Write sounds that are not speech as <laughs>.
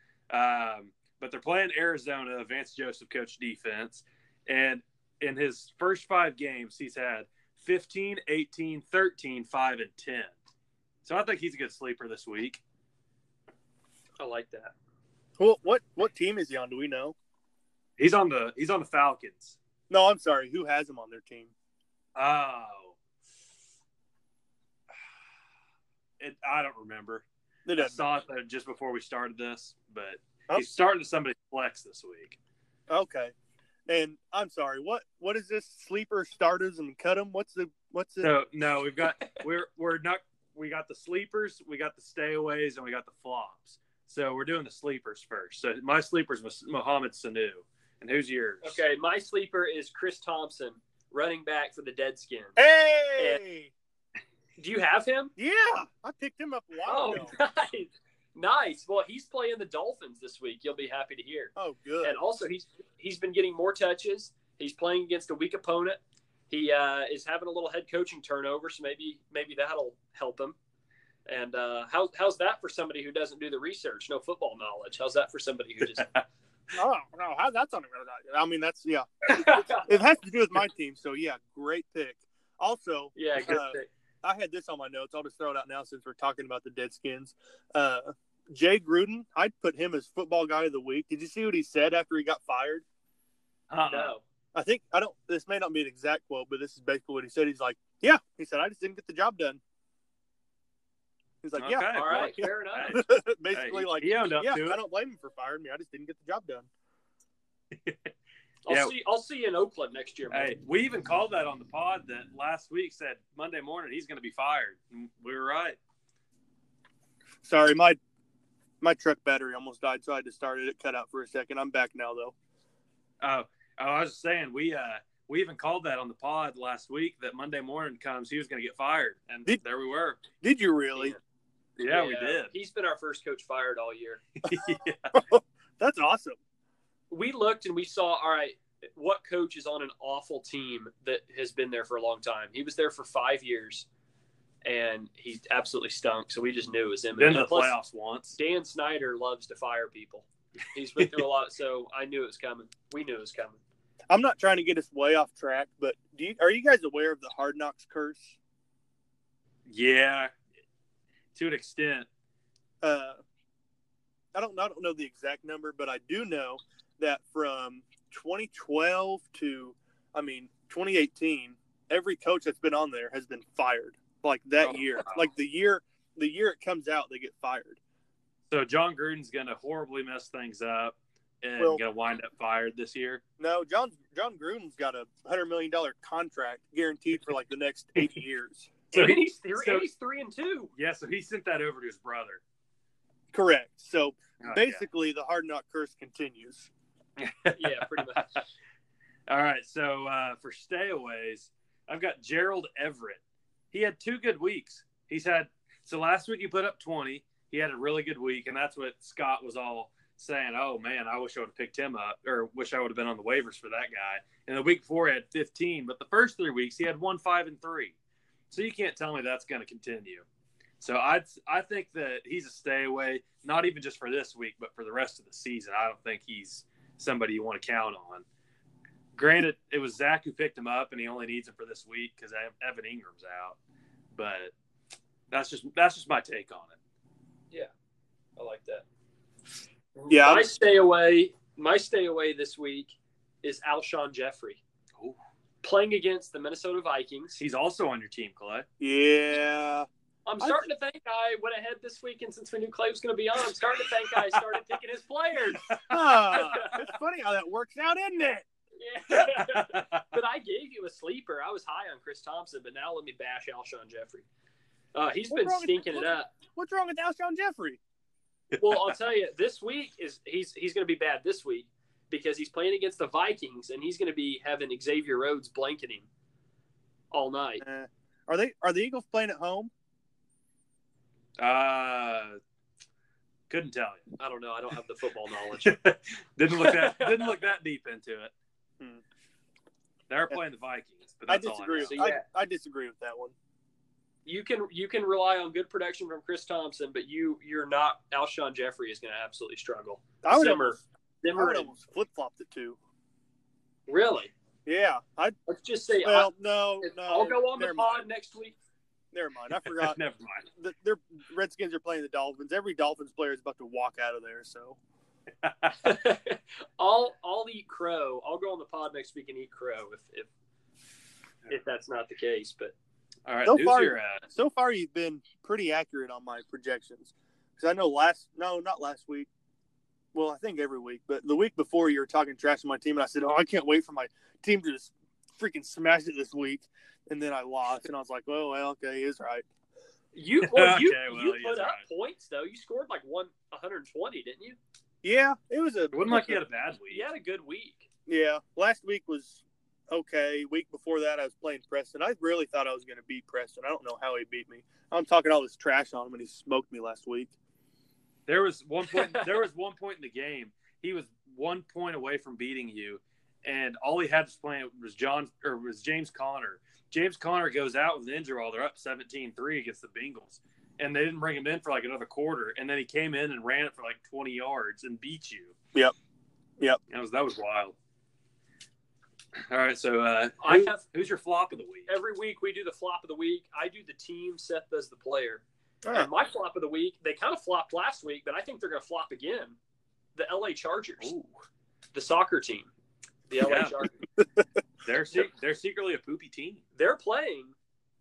Um, but they're playing Arizona, Vance Joseph coach defense, and in his first five games, he's had 15, 18, 13, 5, and 10. So I think he's a good sleeper this week. I like that. Well, what what team is he on? Do we know? He's on the he's on the Falcons. No, I'm sorry. Who has him on their team? Oh. <sighs> It, I don't remember. It I doesn't. saw it uh, just before we started this, but Huh? he's starting to somebody flex this week. Okay. And I'm sorry. What what is this sleeper starters and cut them? What's the what's the? So no, we've <laughs> got we're we're not we got the sleepers, we got the stayaways, and we got the flops. So we're doing the sleepers first. So my sleepers was Mohammed Sanu, and who's yours? Okay, my sleeper is Chris Thompson, running back for the Deadskins. Hey, Do you have him? yeah, I picked him up a while Oh, ago. <laughs> nice. Nice. Well, he's playing the Dolphins this week. You'll be happy to hear. Oh, good. And also, he's he's been getting more touches. He's playing against a weak opponent. He uh, is having a little head coaching turnover, so maybe maybe that'll help him. And uh, how, how's that for somebody who doesn't do the research, no football knowledge? How's that for somebody <laughs> who just? Oh no, how that's on I mean, that's yeah. It has to do with my team. So yeah, great pick. Also, yeah, good Uh, pick. I had this on my notes. I'll just throw it out now since we're talking about the Deadskins. Uh, Jay Gruden, I'd put him as football guy of the week. Did you see what he said after he got fired? Uh-uh. No, I think I don't. This may not be an exact quote, but this is basically what he said. He's like, "Yeah," he said, "I just didn't get the job done." He's like, Okay, "Yeah," all right, fair enough. <laughs> Hey, basically hey, like, he owned up "Yeah, to it. I don't blame him for firing me. I just didn't get the job done." I'll Yeah. see. I'll see you in Oakland next year. man. Hey, we even called that on the pod that last week said Monday morning he's going to be fired. And We were right. Sorry, my my truck battery almost died, so I had to start it. It cut out for a second. I'm back now though. Oh, oh, I was just saying we uh we even called that on the pod last week that Monday morning comes he was going to get fired, and Did- there we were. Did you really? Yeah, we did. He's been our first coach fired all year. That's awesome. We looked and we saw, all right, what coach is on an awful team that has been there for a long time? He was there for five years and he absolutely stunk. So we just knew it was him. Been to the Plus, playoffs once. Dan Snyder loves to fire people. He's been through a lot, so I knew it was coming. We knew it was coming. I'm not trying to get us way off track, but do you, are you guys aware of the Hard Knocks curse? Yeah, to an extent. Uh, I don't I don't know the exact number, but I do know that from 2012 to I mean 2018, every coach that's been on there has been fired. Like that Oh, year, wow. like the year the year it comes out, they get fired. So John Gruden's going to horribly mess things up and Well- going to wind up fired this year. No, John John Gruden's got a hundred million dollar contract guaranteed for like the next <laughs> eight years. So and, he, he's three, so- and he's three and two. yeah, so he sent that over to his brother. Correct. So Oh, yeah. basically, the hard knock curse continues. Yeah, pretty much. All right, so uh, for stayaways, I've got Gerald Everett. He had two good weeks. He's had so last week he put up twenty. He had a really good week, and that's what Scott was all saying. Oh man, I wish I would have picked him up, or wish I would have been on the waivers for that guy. And the week before he had fifteen, but the first three weeks he had one, five, and three. So you can't tell me that's going to continue. So I I think that he's a stayaway, not even just for this week, but for the rest of the season. I don't think he's somebody you want to count on. Granted, it was Zach who picked him up, and he only needs him for this week because Evan Ingram's out. But that's just that's just my take on it. I like that. Yeah, I'm- My stay away, my stay away this week is Alshon Jeffrey. Ooh. Playing against the Minnesota Vikings. <laughs> He's also on your team, Clay. Yeah, I'm starting to think I went ahead this weekend since we knew Clay was going to be on. I'm starting to think I started picking his players. Ah, <laughs> it's funny how that works out, isn't it? Yeah. <laughs> but I gave you a sleeper. I was high on Chris Thompson, but now let me bash Alshon Jeffrey. Uh, he's What's been wrong with- stinking it what- up. What's wrong with Alshon Jeffrey? Well, I'll tell you, this week is he's he's going to be bad this week because he's playing against the Vikings and he's going to be having Xavier Rhodes blanking him all night. Uh, are they are the Eagles playing at home? Uh, couldn't tell you. I don't know. I don't have the football knowledge. didn't look that didn't look that deep into it. Hmm. They're playing the Vikings, but I that's all I disagree. know. With, know. I, Yeah. I disagree with that one. You can you can rely on good production from Chris Thompson, but you you're not Alshon Jeffrey is going to absolutely struggle. I would Zimmer, almost, I Zimmer, would almost flip flopped it too. really? Yeah, I Let's just say I, well no no. I'll go on the never pod Mind. next week. <laughs> Never mind. I <laughs> forgot. Never mind. the, their Redskins are playing the Dolphins. Every Dolphins player is about to walk out of there. So I'll I'll eat crow. I'll go on the pod next week and eat crow if if if that's not the case. But All right, So who's far- your uh, so far you've been pretty accurate on my projections. Because I know last no not last week. Well, I think every week, but the week before you were talking trash to my team, and I said, "Oh, I can't wait for my team to just freaking smash it this week." And then I lost, and I was like, "Well, well, okay, he's right." <laughs> you well, you, Okay, well, you he put is up right. points though. You scored like one 120, didn't you? Yeah, it was a It wasn't like you had a bad week. You had a good week. Yeah, last week was okay. Week before that, I was playing Preston. I really thought I was going to beat Preston. I don't know how he beat me. I'm talking all this trash on him, and he smoked me last week. There was one <laughs> point. there was one point in the game. He was one point away from beating you, and all he had to play was John or was James Conner. James Conner goes out with an injury while they're up 17-3 against the Bengals, and they didn't bring him in for like another quarter. And then he came in and ran it for like twenty yards and beat you. Yep. Yep. That was that was wild. All right, so uh, I who- have- who's your flop of the week? Every week we do the flop of the week. I do the team. Seth does the player. Huh. And my flop of the week. They kind of flopped last week, but I think they're going to flop again. The LA Chargers, Ooh, the soccer team, the LA Yeah. Chargers. they're se- they're secretly a poopy team. they're playing